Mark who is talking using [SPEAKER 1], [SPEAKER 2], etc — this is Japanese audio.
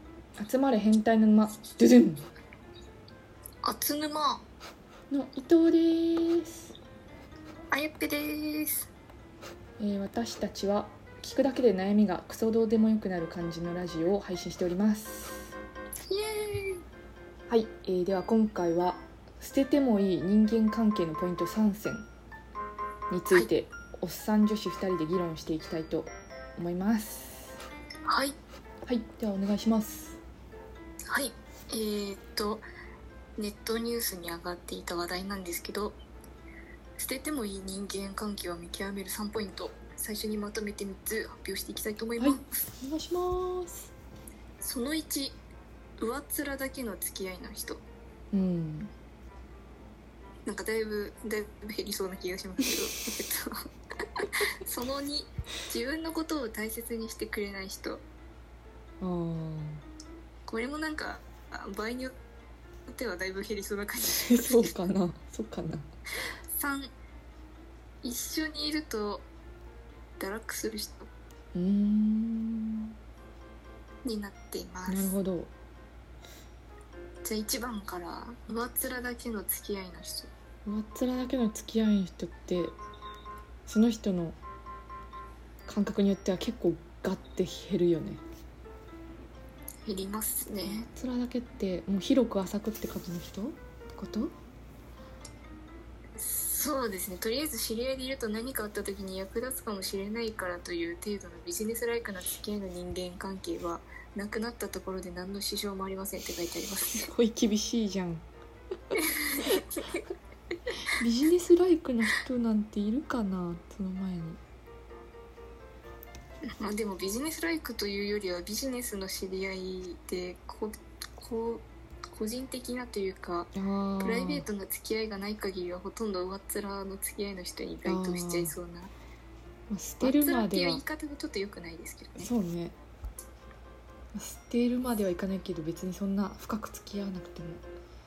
[SPEAKER 1] 集まれ変態の沼ドゥドゥン
[SPEAKER 2] あつぬま
[SPEAKER 1] の伊藤です、
[SPEAKER 2] あゆっぺです
[SPEAKER 1] えー私たちは聞くだけで悩みがクソどうでもよくなる感じのラジオを配信しております
[SPEAKER 2] イエーイ
[SPEAKER 1] はい、えーでは今回は捨ててもいい人間関係のポイント3選について、おっさん女子2人で議論していきたいと思います
[SPEAKER 2] はい
[SPEAKER 1] はいではお願いします
[SPEAKER 2] はいえー、っとネットニュースに上がっていた話題なんですけど捨ててもいい人間関係を見極める3ポイント最初にまとめて3つ発表していきたいと思います、
[SPEAKER 1] はいお願いします
[SPEAKER 2] その1上っ面だけの付き合いの人
[SPEAKER 1] うん
[SPEAKER 2] なんかだいぶだいぶ減りそうな気がしますけどえっと その2自分のことを大切にしてくれない人
[SPEAKER 1] あー
[SPEAKER 2] これもなんかあ場合によってはだいぶ減りそうな感じ
[SPEAKER 1] えそうかなそうかな
[SPEAKER 2] 3一緒にいると堕落する人
[SPEAKER 1] うーんな
[SPEAKER 2] になっています
[SPEAKER 1] るほど
[SPEAKER 2] じゃあ1番から上っ面だけの付き合いの人
[SPEAKER 1] 上っ面だけの付き合いの人ってその人の感覚によっては結構ガッて減るよね
[SPEAKER 2] 減りますね
[SPEAKER 1] 上っ面だけってもう広く浅くってことの人ってこと
[SPEAKER 2] そうですねとりあえず知り合いでいると何かあった時に役立つかもしれないからという程度のビジネスライクな付き合いの人間関係はなくなったところで何の支障もありませんって書いてあります ね
[SPEAKER 1] すごい厳しいじゃんビジネスライクな人なんているかなその前に
[SPEAKER 2] まあでもビジネスライクというよりはビジネスの知り合いでここ個人的なというか
[SPEAKER 1] あー
[SPEAKER 2] プライベートな付き合いがない限りはほとんど上っ面の付き合いの人に該当しちゃいそうな
[SPEAKER 1] まあ捨
[SPEAKER 2] 上
[SPEAKER 1] て
[SPEAKER 2] っ
[SPEAKER 1] る
[SPEAKER 2] 面
[SPEAKER 1] ま
[SPEAKER 2] っていう
[SPEAKER 1] で
[SPEAKER 2] 言
[SPEAKER 1] はい
[SPEAKER 2] 方がちょっと良くないですけどね
[SPEAKER 1] そうね捨てるまではいかないけど別にそんな深く付き合わなくてもい